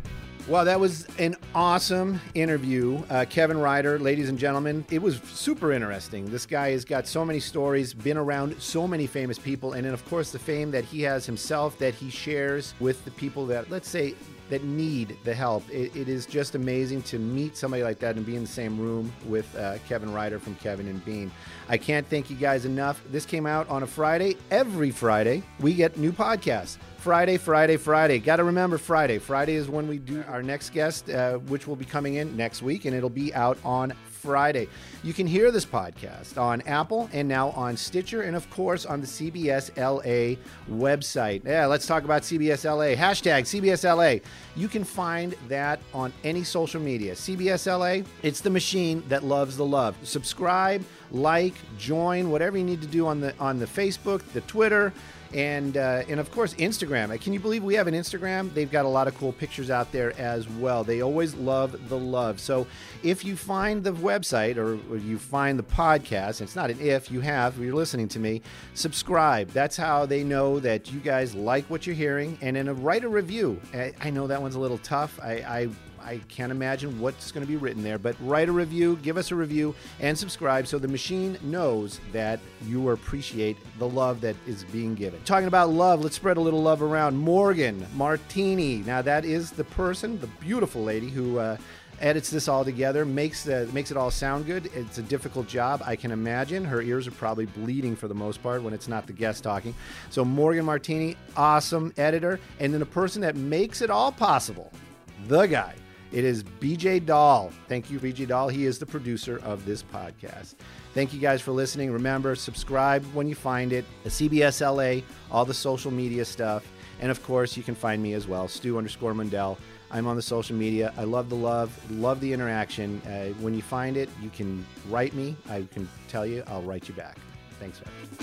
Well, that was an awesome interview. Uh, Kevin Ryder, ladies and gentlemen, it was super interesting. This guy has got so many stories, been around so many famous people, and then, of course, the fame that he has himself that he shares with the people that, let's say, that need the help. It, it is just amazing to meet somebody like that and be in the same room with uh, Kevin Ryder from Kevin and Bean. I can't thank you guys enough. This came out on a Friday. Every Friday, we get new podcasts. Friday, Friday, Friday. Got to remember Friday. Friday is when we do our next guest, uh, which will be coming in next week, and it'll be out on Friday. You can hear this podcast on Apple and now on Stitcher, and of course on the CBS LA website. Yeah, let's talk about CBS LA. Hashtag CBS LA. You can find that on any social media. CBS LA, it's the machine that loves the love. Subscribe, like, join, whatever you need to do on the on the Facebook, the Twitter and uh, and of course Instagram. Uh, Can you believe we have an Instagram? They've got a lot of cool pictures out there as well. They always love the love. So if you find the website or, or you find the podcast, it's not an if you have you're listening to me, subscribe. That's how they know that you guys like what you're hearing, and then uh, write a review. I, I know that one's a little tough. I. I I can't imagine what's going to be written there, but write a review, give us a review, and subscribe so the machine knows that you appreciate the love that is being given. Talking about love, let's spread a little love around. Morgan Martini. Now, that is the person, the beautiful lady who. Uh, edits this all together, makes the makes it all sound good. It's a difficult job, I can imagine. Her ears are probably bleeding for the most part when it's not the guest talking. So Morgan Martini, awesome editor, and then a person that makes it all possible. the guy. It is BJ Dahl. Thank you, BJ Dahl. He is the producer of this podcast. Thank you guys for listening. Remember, subscribe when you find it. The CBS LA, all the social media stuff. And of course, you can find me as well, Stu underscore Mundell. I'm on the social media. I love the love, love the interaction. Uh, when you find it, you can write me. I can tell you, I'll write you back. Thanks,